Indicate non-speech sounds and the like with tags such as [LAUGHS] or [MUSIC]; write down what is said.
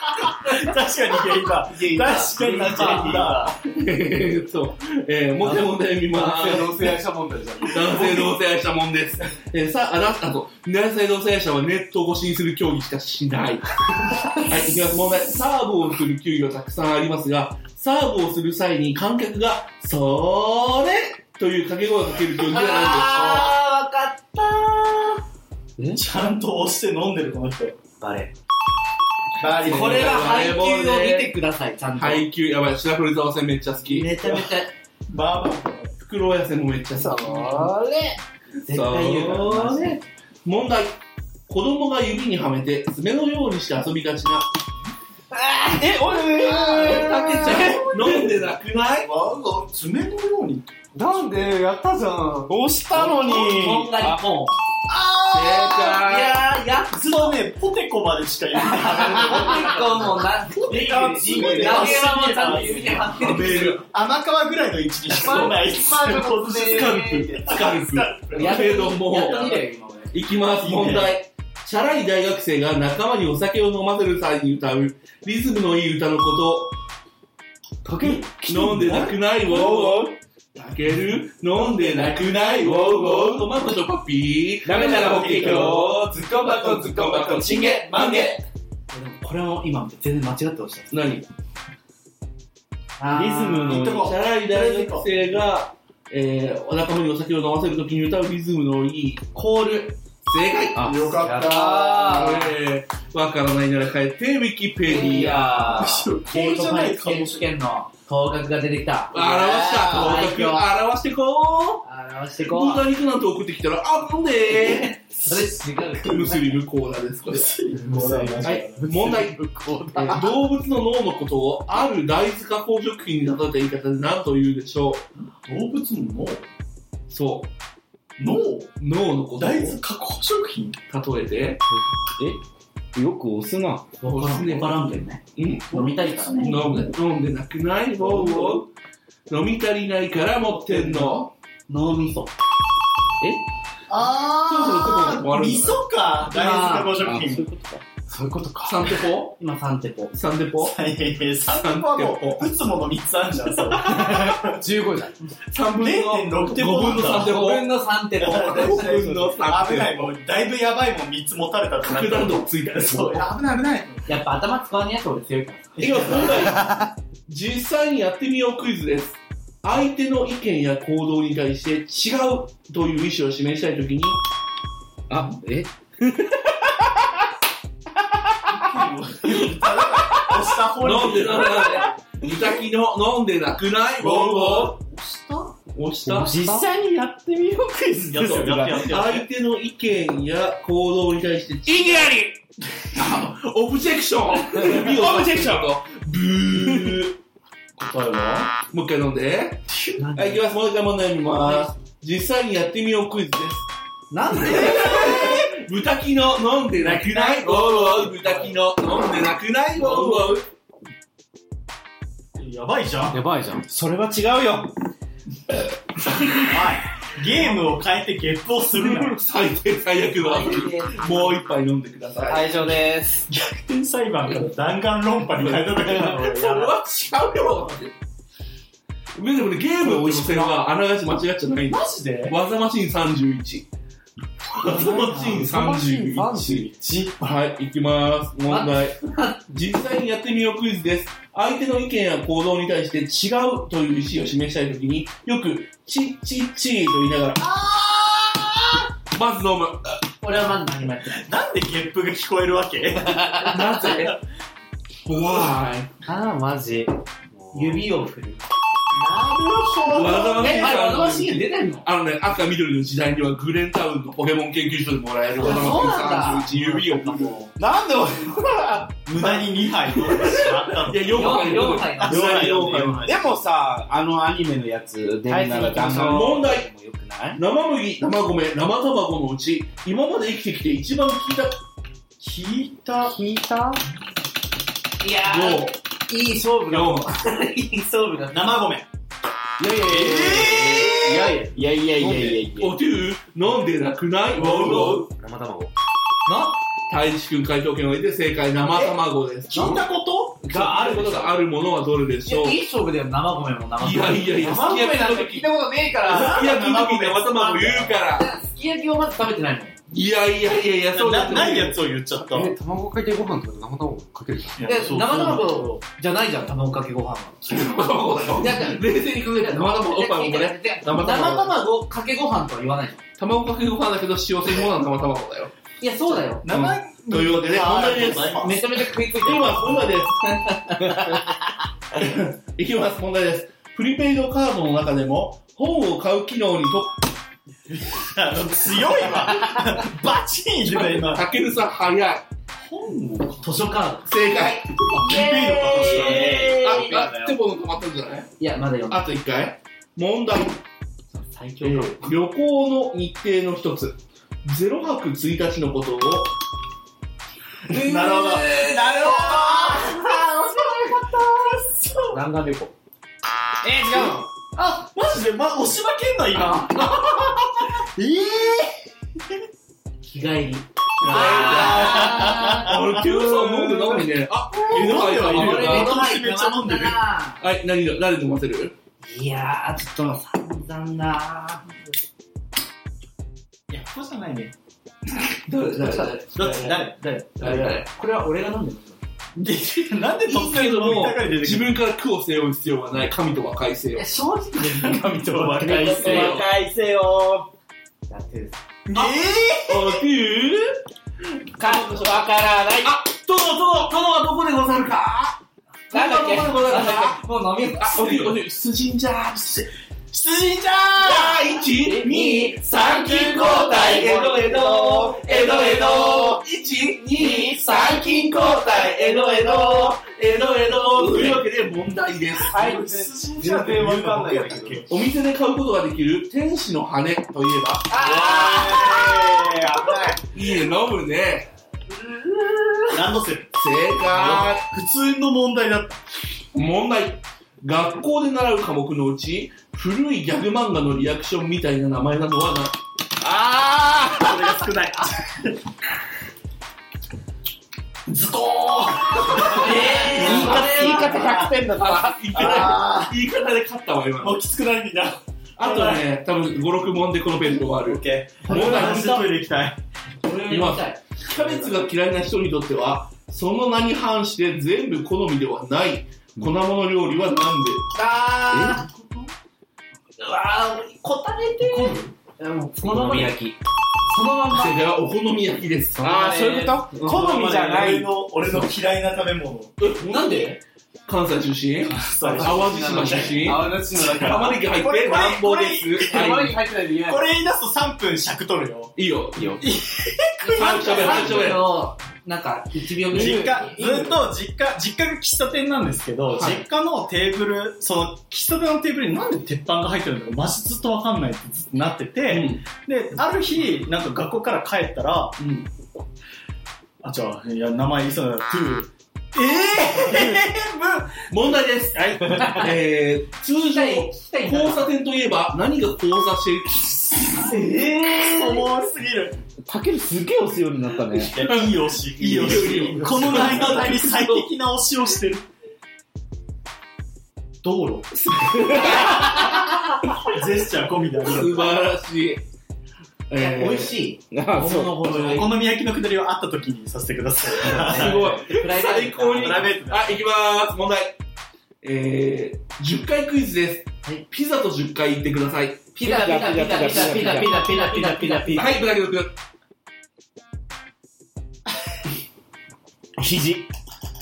確かにゲイバー。確かに確かにゲイバえーっと、えー、もう一回問題見ます。同性愛者問題じゃん。男性同性愛者もんです。 [LAUGHS] えー、さあ、だあと、男性同性愛者はネットを越しにする競技しかし [LAUGHS] ない。はい、いきます。問題。サーブをする球技はたくさんありますが、サーブをする際に観客が、そーれという掛け声をかける競技は何あー、わかっー。ちゃんと押して飲んでる、この人。たバレバー。リこれは配球を見てください、ちゃんでしょうと。配球、やばい、白鳥沢戦めっちゃ好き。めちゃめちゃ。バーバー。袋親戦もめっちゃ好き。れ絶対言うからそ。うね問題。子供が指にはめて爪のようにして遊びがちな。え、おい、たけちゃん、飲んでなくないあ爪のように。なんで、やったじゃん。押したのに。こんなにポン。正い解やー、やっずっとね、ポテコまでしか言わない。ともうなん投げあはもうすごいねちゃんと指で張ってる。ベール、甘川ぐらいの位置にしかない。突然スカルプ、スカルプ。だけどもやっと見れよ、今俺。いきます、問題。チャラい大学生が仲間にお酒を飲ませる際に歌う、リズムのいい歌のこと。たける、飲んでなくないおを。うおうたける、飲んでなくないを。トマトとパピー。舐めたらホッケー今ズコバコズコバコ、チンゲ、マンゲ。これも今全然間違ってほしい。何チリズムのいいャラい大学生が、えー、お仲間にお酒を飲ませるときに歌うリズムのいいコール。正解あよか。ったえー、わからないなら帰って、ウィキペデいィア。やこれじゃないかも選手しれ権の頭角が出てきた。表した、合いや格。表してこ表してう。こ豚う。肉なんて送ってきたら、あぶねそれ違う。ー。ムスリムコーナーです、これは。ない。はい、問題。えー動物の脳のことを、ある大豆加工食品に例えた言い方で何と言うでしょう。動物のそう。脳脳のこと脳大豆加工食品を例えて。よく押すな。わからんわからんけどね。うん。飲みたいからね。飲んで、飲んでなくないウォーウォー飲み足りないから持ってんの。脳みそ。あーそうそうそう味噌か大豆加工食品そういうことか。サンテポ今3テポ。サンテポはいえ3分はもう打つもの3つあるじゃんそれ15じゃん。三分の0.6手5も分の3手5も分の3テポ。 5分の3手危ないもうだいぶやばいもん3つ持たれたってなっ爆た弾道ついたやつそう危ない危ないやっぱ頭使わねえやつ俺強いから。いきます問題実際にやってみようクイズです相手の意見や行動に対して違うという意思を示したいときにあ、え押した方に飲んでなくない三崎の飲んでなくないボーボー押した実際にやってみようクイズやでっすてよ。やってやって相手の意見や行動に対して意義ありあ [LAUGHS] オブジェクションオブジェクションブー答えはもう一回飲んではい、いきます。もう一回問題見ます。実際にやってみようクイズです。なんで豚キノ飲んでなくないウォーウォー豚キノ飲んでなくないウォーウォーやばいじゃんやばいじゃん。それは違うよ。はいゲームを変えてゲップをするな最低最悪のもう一杯飲んでください。退場です。逆転裁判から弾丸論破に変えただけなのそれは違うよでもね、ゲームの視点はあながち間違っちゃないんだマジでわざマシン31。マシン31。 31。はい、いきます。問題。実際にやってみようクイズです。相手の意見や行動に対して違うという意思を示したいときによく、チッチッチーと言いながら、まず飲む。俺はまだ何もやってない。なんでゲップが聞こえるわけなぜ怖い。ああ、マジ。指を振る。なるほわざわざえ、あれ、わざわざ出てんのあのね、赤緑の時代にはグレンタウンのポケモン研究所でもらえるあそうなんだ31指を振る。なんで俺無駄に2杯飲んでしまったのい。や、4杯4 4杯杯か4杯でもさ、あのアニメのやつ、デンなら旦那の問題もよくない生麦、生米、生卵のうち、今まで生きてきて一番聞いた聞いた聞いたいや量。ー、いい勝負だ。いい勝負だ。生米。いやいやいやいやいやいやいやいやいやいやおてゅう飲んでなくないウォウウォウ生卵。大志くん回答権を得て正解生卵です。聞いたことがあることがあるものはどれでしょういい勝負だよ、生米も生いやいやいや、すき焼きの時、聞いたことねえかすき焼きの時生卵言うから。すき焼きをまず食べてないの。いやいやいやいや、そうだなってないやつを言っちゃった。え、卵かけご飯とか生卵かけるじゃん。で、生卵じゃないじゃん、卵かけご飯は。生卵だよ。だから冷静に考えたら生卵おっぱいもね、生卵かけご飯とは言わないじゃん。卵かけご飯だけど使用するものは生卵だよ。いや、そうだよ。生というわけで、問題です。めちゃめちゃ食いついてる。今、今です。いきます、問題です。プリペイドカードの中でも、本を買う機能にと、あの強いわ。バチン言う今。たけるさん早い。本を図書館。正解。リピートかもしれない。あ、あ、テボの止まったんじゃないいや、まだ読んあと一回。問題。最強か。旅行の日程の一つ。ゼロ泊1日のことを、なるほど。なる弾丸旅行。え、違うのほど。あ、マジで、ま、押し負けんの今。えぇ日帰り。ああ、テボさん飲んでないのにね。あ、え飲んではいるよなはい、何だ、誰と飲ませるいやー、ちょっと散々だいや、ここじゃないね。誰、誰、誰、どっち誰誰誰、誰。これは俺が飲んでるで、なんで突然飲みたがり出て自くる分から苦を背負う必要はない。神と和解せいよや、。正直で神と和解せよ。いせよだってさ、えぇあ、ていうか、わからないあ、殿、殿、殿はどこでござるかなんだっけどこでござるか [LAUGHS] もう飲みあ、おてゆ、おてゆ、出陣じゃー出出陣じゃ1、2、三金交代江戸江戸江戸江戸一二三金交代江戸江戸江戸江戸というわけで問題です。はいー出陣じゃってわかんないやったっけお店で買うことができる天使の羽といえば、いいね、飲むね。ランドセル。正解。普通の問題だった。問題。学校で習う科目のうち、古いギャグ漫画のリアクションみたいな名前などはな、あそれが少ない。[LAUGHS] ズコーンー言い方言い方100点だった言ってない言い方で勝ったわ、今のもうきつくないみんな。あとね、多分5、6問でこのページ終わオッる。ケー。問題男子トイレ行きたい。俺を飲みたい。キャベツが嫌いな人にとっては、その名に反して全部好みではない、粉物料理は何であうわー、こたれてる。そのまま焼き。そのまんま。正解はお好み焼きです。あーそういうこと好みじゃな俺いの、俺の嫌いな食べ物。えなんで関西出身淡路島出身玉ねぎ入っこれてこれ乱暴です。はに入ってないと言えこれ言い出すと3分尺取るよ。い。いいよ。いいよ。三食べ、三食べ。の、なんか、1秒ぐらい。実家、ずっと実家、実家が喫茶店なんですけど、はい実家のテーブル、その喫茶店のテーブルになんで鉄板が入ってるのか、マジずっとわかんないってずっとなってて、で、ある日、なんか学校から帰ったら、うんうんあ、じゃあ、いや、名前言いそうだな、トゥー。え問題です。はい。えー、通聞き常た、い、聞きたいんだ交差点といえば何が交差しているぇ、ー、えぇ、ー、重すぎる。たけるすげえ押すようになったねいやいい推し、いいいい推推し。しこの内容に最適な推しをしてる。道 [LAUGHS] 路。ジェスチャー込みだ。素晴らしい。えー美味しい。あそうのもお好み焼きのくだりはあった時にさせてくださすい。ごい。プライベート最高に。プあライベート、いきまーす。問題。えー、10回クイズです。はいピザと10回言ってください。ピザピザピザピザピザピザピザピザピザピザ。はい、ブラキド君。肘。